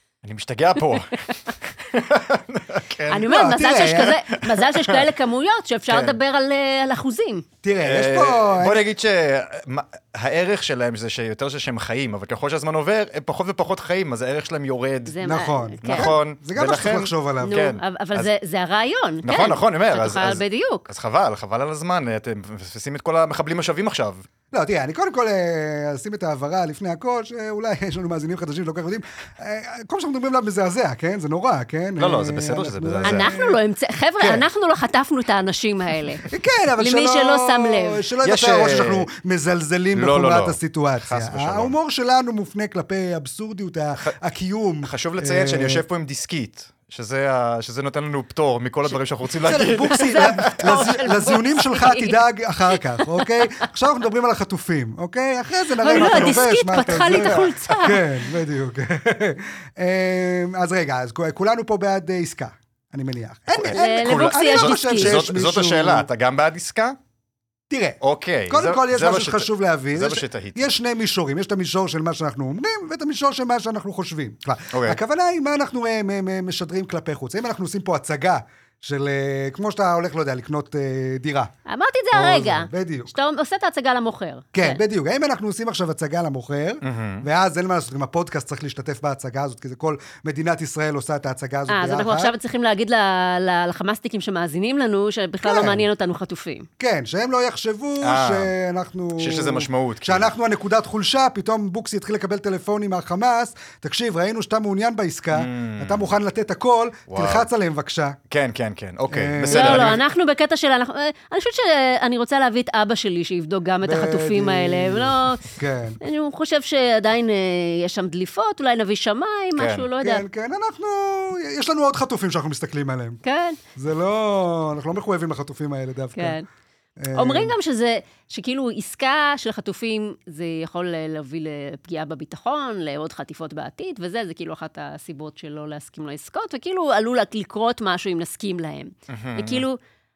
אני משתגע פה. אה, כן. אני אומרת, לא, מזל תראה, שיש כזה- מזל שיש כאלה כמויות שאפשר כן. לדבר על, אה, על אחוזים. תראה, יש אה, פה... בוא נגיד שהערך שלהם זה שיותר שהם חיים, אבל ככל שהזמן עובר, הם פחות ופחות חיים, אז הערך שלהם יורד. זה מה- נכון. כן. נכון. זה גם מה שצריך ולכן- לחשוב עליו. נו, כן. אבל- אבל אז- זה- זה הרעיון, כן. נכון, נכון, אני אומר. אז- שתוכל אז- בדיוק. אז חבל, חבל על הזמן, אתם מפספסים את כל המחבלים השווים עכשיו. לא, תראה, אני קודם כל אה, אשים את ההבהרה לפני הכל, שאולי יש לנו מאזינים חדשים שלא כל כך יודעים. אה, כל מה שאנחנו מדברים עליו מזעזע, כן? זה נורא, כן? לא, לא, אה, זה בסדר שזה אנחנו- מזעזע. אנחנו לא המצא... חבר'ה, אנחנו לא חטפנו את האנשים האלה. כן, אבל שלא... למי שלא שם לב. שלא יש, יבצע הרושם אה, שאנחנו מזלזלים לא, לא, בחומרת לא. הסיטואציה. חס ושלום. ההומור שלנו מופנה כלפי אבסורדיות ה- הקיום. חשוב לציין שאני אה, יושב פה עם דיסקית, שזה ה- שזה נותן לנו פטור מכל הדברים שאנחנו רוצים בסדר, להגיד. בוקסי, זה לז- הפטור של לזיונים בוקסי. שלך תדאג אחר כך, אוקיי? עכשיו אנחנו מדברים על החטופים, אוקיי? אחרי זה נראה אוי, מה לא, אתה לובש, הדיסקית מה אתה פתחה לי את זה. החולצה. כן, בדיוק. אמ, אז רגע, אז כולנו פה בעד אה, עסקה, אני מניח. אין- אין- אה, לבוקסי אני לא יש חושב דיסקית. שיש זאת- זאת מישהו- השאלה, אתה גם בעד עסקה? תראה, אוקיי. קודם זה- כל יש זה מה משהו שת- שחשוב להבין. זה יש- מה שתהיתי. יש שני מישורים, יש את המישור של מה שאנחנו אומרים, ואת המישור של מה שאנחנו חושבים. כלומר, אוקיי. הכוונה היא מה אנחנו אה, מ- מ- משדרים כלפי חוץ. אם אנחנו עושים פה הצגה של, אה, כמו שאתה הולך, לא יודע, לקנות אה, דירה. אמרתי את זה או הרגע. זה, בדיוק. שאתה עושה את ההצגה למוכר. כן, בדיוק. האם אנחנו עושים עכשיו הצגה למוכר, ואז אין מה לעשות, גם הפודקאסט צריך להשתתף בהצגה הזאת, כי זה כל מדינת ישראל עושה את ההצגה הזאת אה, ביחד. אז אנחנו עכשיו צריכים להגיד ל- ל- לחמאסניקים שמאזינים לנו, שבכלל כן. לא מעניין אותנו חטופים. כן, שהם לא יחשבו אה, שאנחנו... שיש לזה משמעות, כאילו. שאנחנו הנקודת חולשה, פתאום בוקסי התחיל לקבל טלפונים מהחמאס, תקשיב, ראינו שאתה מעוניין בעסקה, אתה מוכן לתת הכל, וואו. תלחץ עליהם בבקשה. כן, כן, כן, אוקיי, אה, בסדר. לא, לא, אני- אנחנו בקטע של... אנחנו- אה, אני חושבת שאני רוצה להביא את אבא שלי שיבדוק גם את החטופים בדיוק. האלה, לא- ולא... כן. אני- הוא חושב שעדיין אה, יש שם דליפות, אולי נביא שמיים, כן, משהו, לא יודעת. כן, כן, אנחנו... יש לנו עוד חטופים שאנחנו מסתכלים עליהם. כן, זה לא... אנחנו לא מחויבים לחטופים האלה דווקא. כן. אה, אומרים גם שזה, שכאילו עסקה של חטופים, זה יכול אה, להוביל לפגיעה בביטחון, לעוד חטיפות בעתיד, וזה, זה כאילו אחת הסיבות שלא להסכים לעסקות, וכאילו עלול לקרות משהו אם נסכים להם. וכאילו,